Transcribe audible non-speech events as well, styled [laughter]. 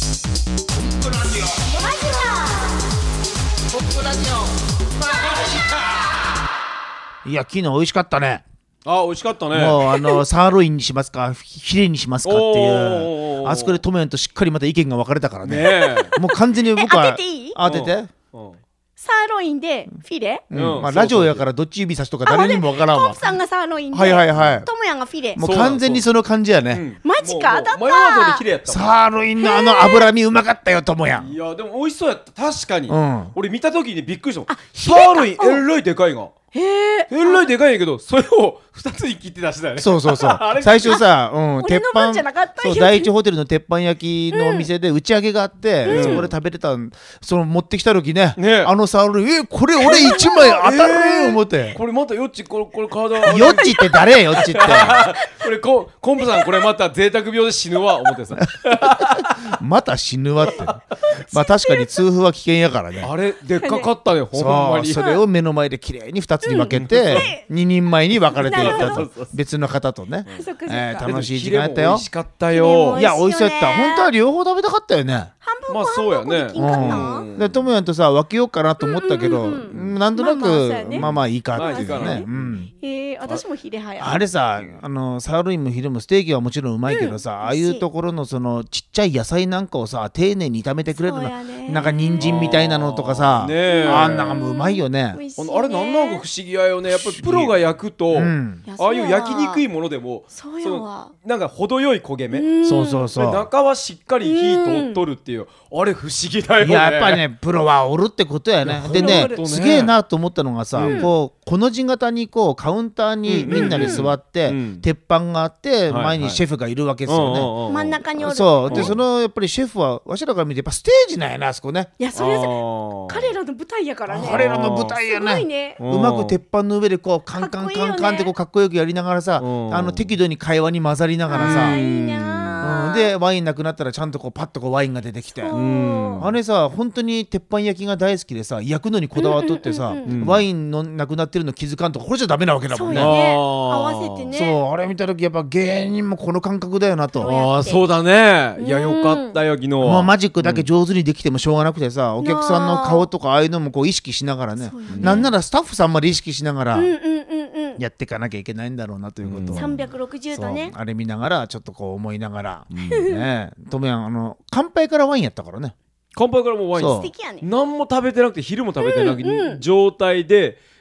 プラジラオジポップラジオいや、昨日美味しかったね。あ美味しかったねもう、あの、サーロインにしますか、ひヒレにしますかっていおーおーおう。ーあそこで止めんとしっかりまた意見が分かれたからね。ねえもう完全に僕は。え当てていい当てて。うんサーロインでフィレうんうんまあ、ラジオやからどっち指さしとか誰にも分からんコわンプ。さんがサーロインではいはいはいトモヤンがフィレもう完全にその感じやうね。んマジもうもうか当たった迷わずに綺麗やったもサーロインのあの脂身うまかったよ、ともやんん。いやでも美味しそうやった確かに、うん俺見た時にびっくりしたもんヒサレかーロインえらいでかいがへええらいでかいんやけどそれを2つに切って出してたよね [laughs] そうそうそあうれ最初さ、うん、 [laughs] 俺鉄の板分じゃなかったそよ [laughs] う第一ホテルの鉄板焼きのお店で打ち上げがあって、そこで食べれたんその持ってきた時ねねあのサーロインえこれ俺一 [laughs] 枚当たるえー思って、これまたよっちこれこれ体よっちって誰よっちって [laughs] これこコンプさんこれまた贅沢病で死ぬわ思っ [laughs] てさまた死ぬわってまあ確かに痛風は危険やからねあれでっかかったねほんそまうにそれを目の前で綺麗に2つに分けて2人前に分かれていっなたるほどと別の方とねそっかそっかえー楽しい時間やったでもヒレも美よ味しかったヒレも美味よしかったいや美味しかっ美味たしいよね本当は両方食べたかったよね半分まあこそうや半分ねこできんかったうんでトムヤンとさ分けようかなと思ったけど、うんうんうんうんなんとなく、まあまあそうやねまあまあいいかっていうまあいいかなね、うん、へえ私もヒレ派やあれさあのサーロインもヒレもステーキはもちろんうまいけどさ、ああい美味うしいところのそのちっちゃい野菜なんかをさ丁寧に炒めてくれるのそうがやねなんか人参みたいなのとかさねえあんながもううまいよ美ね味しいあねのあれなんなんか不思議やよねやっぱりプロが焼くと、うんいやああいう焼きにくいもものでもそうやわそのなんか程よい焦げ目、そうそうそう中はしっかり火通っとるっていう、あれ不思議だよねいややっぱりねプロはおるってことやねでプロはおるねすげえなと思ったのがさ、こうこの字型にこうカウンターにみんなで座って、うん鉄板があって、はい前にシェフがいるわけですよね、真ん中におるそうで、うんそのやっぱりシェフはわしらから見てやっぱステージなんやなあそこねいやそれはそ彼らの舞台やからね彼らの舞台やすごいねねうまく鉄板の上でこうカンカンカンカンってこうかっこよくやりながらさあうんの適度に会話に混ざりながらさあーいいうんなでワインなくなったらちゃんとこうパッとこうワインが出てきてんあれさ本当に鉄板焼きが大好きでさ焼くのにこだわっとってさんうんワインのなくなってるの気づかんとこれじゃダメなわけだそもんうねやあねー合わせてねそうあれ見た時やっぱ芸人もこの感覚だよなとああそうだねいやよかったよ昨日は、まあ、マジックだけ上手にできてもしょうがなくてさ、お客さんの顔とかああいうのもこう意識しながらねなんならスタッフさんまで意識しながらうんうんうんうんやっていかなきゃいけないんだろうなということを、 360そう度ねあれ見ながらちょっとこう思いながら、ねえともやんあの乾杯からワインやったからね乾杯からもうワインそう素敵やね何も食べてなくて昼も食べてなくて、うんう状態で